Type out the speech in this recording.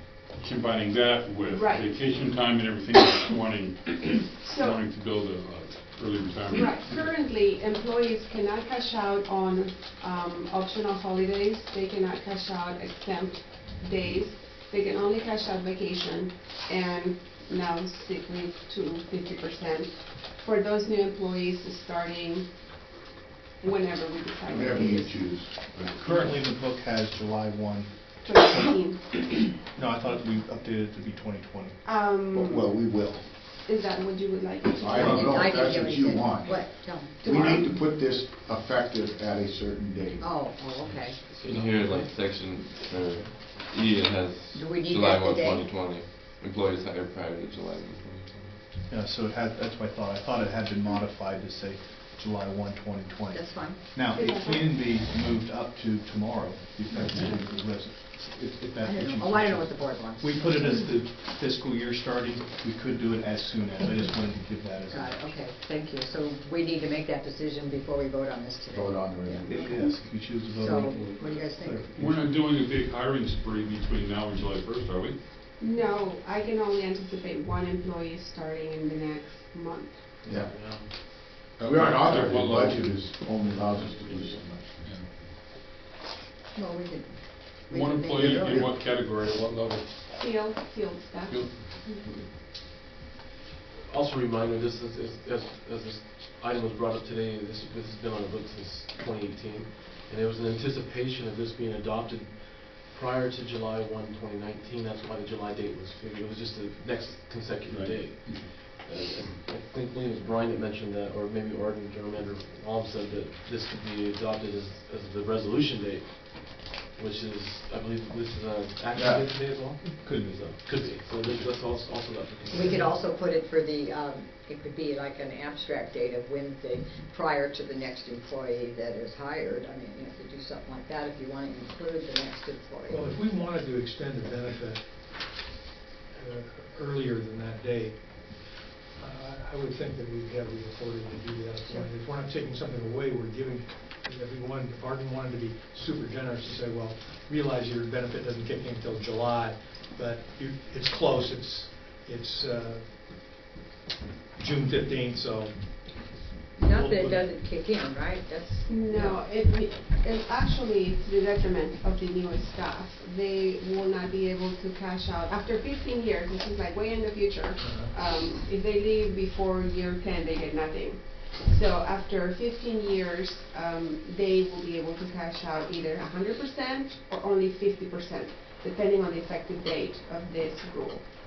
combining that with Right. vacation time and everything, else, wanting, So, wanting to build a uh, early retirement. right, currently, employees cannot cash out on um, optional holidays, they cannot cash out exempt days, they can only cash out vacation, and now sick leave to fifty percent for those new employees starting whenever we decide. to Whatever you use choose. Currently, the book has July 1, 2018. no, I thought we updated it to be 2020. But- Um, Well, we will. is that what you would like? me to I do? don't did- know if I did that's hear what it you said- want. What, tell me. We Tomorrow? need to put this effective at a certain date. Oh, oh, okay. In here, like section, uh, E, it has Do we need July that one, today? twenty twenty. Employees hired prior to July one, twenty twenty. Yeah, so it had, that's my thought, I thought it had been modified to say July 1, 2020. That's fine. Now, it can be moved up to tomorrow, effectively, if if I that's what don't you... know, oh, I don't know what the board wants. We put it as the fiscal year starting, we could do it as soon as, I just wanted to give that as Got it, a... okay, thank you. So we need to make that decision before we vote on this today. Vote on it. Yeah. Yes, if you choose to vote So, on it. what do you guys think? We're not doing a big hiring spree between now and July first, are we? No, I can only anticipate one employee starting in the next month. Yeah. We aren't authorized, the Well, uh, budget is, only allows us to do so much. Well, we could. we One could make employee it in earlier. what category, at what level? Field, field staff. Field. Also a reminder, this is, is- as, as this item was brought up today, this, this has been on the book since 2018, and it was in anticipation of this being adopted prior to July 1, 2019, that's why the July date was figured, it was just the next consecutive Right. date. And I I think maybe it was Brian that mentioned that, or maybe Arden, General Manager Baum said that this could be adopted as, as the resolution date, which is, I believe, this is an Yeah. action date today as well? Could be. So, Could be, so this- that's also, also up for consideration. We could also put it for the, um, it could be like an abstract date of when the, prior to the next employee that is hired. I mean, you know, if you do something like that, if you want to include the next Well, employee. if we wanted to extend the benefit uh, earlier than that date, uh, I would think that we'd have the authority to do that. So If we're not taking something away, we're giving everyone, if Arden wanted to be super generous and say, well, realize your benefit doesn't kick in until July, but you- it's close, it's, it's uh, June 15th, so Not that it doesn't kick in, right? That's. No, it, it actually it's the detriment of the newest staff. They will not be able to cash out. After 15 years, this is like way in the future, Uh, um, if they leave before year 10, they get nothing. So after 15 years, um, they will be able to cash out either 100% or only 50%, depending on the effective date of this rule.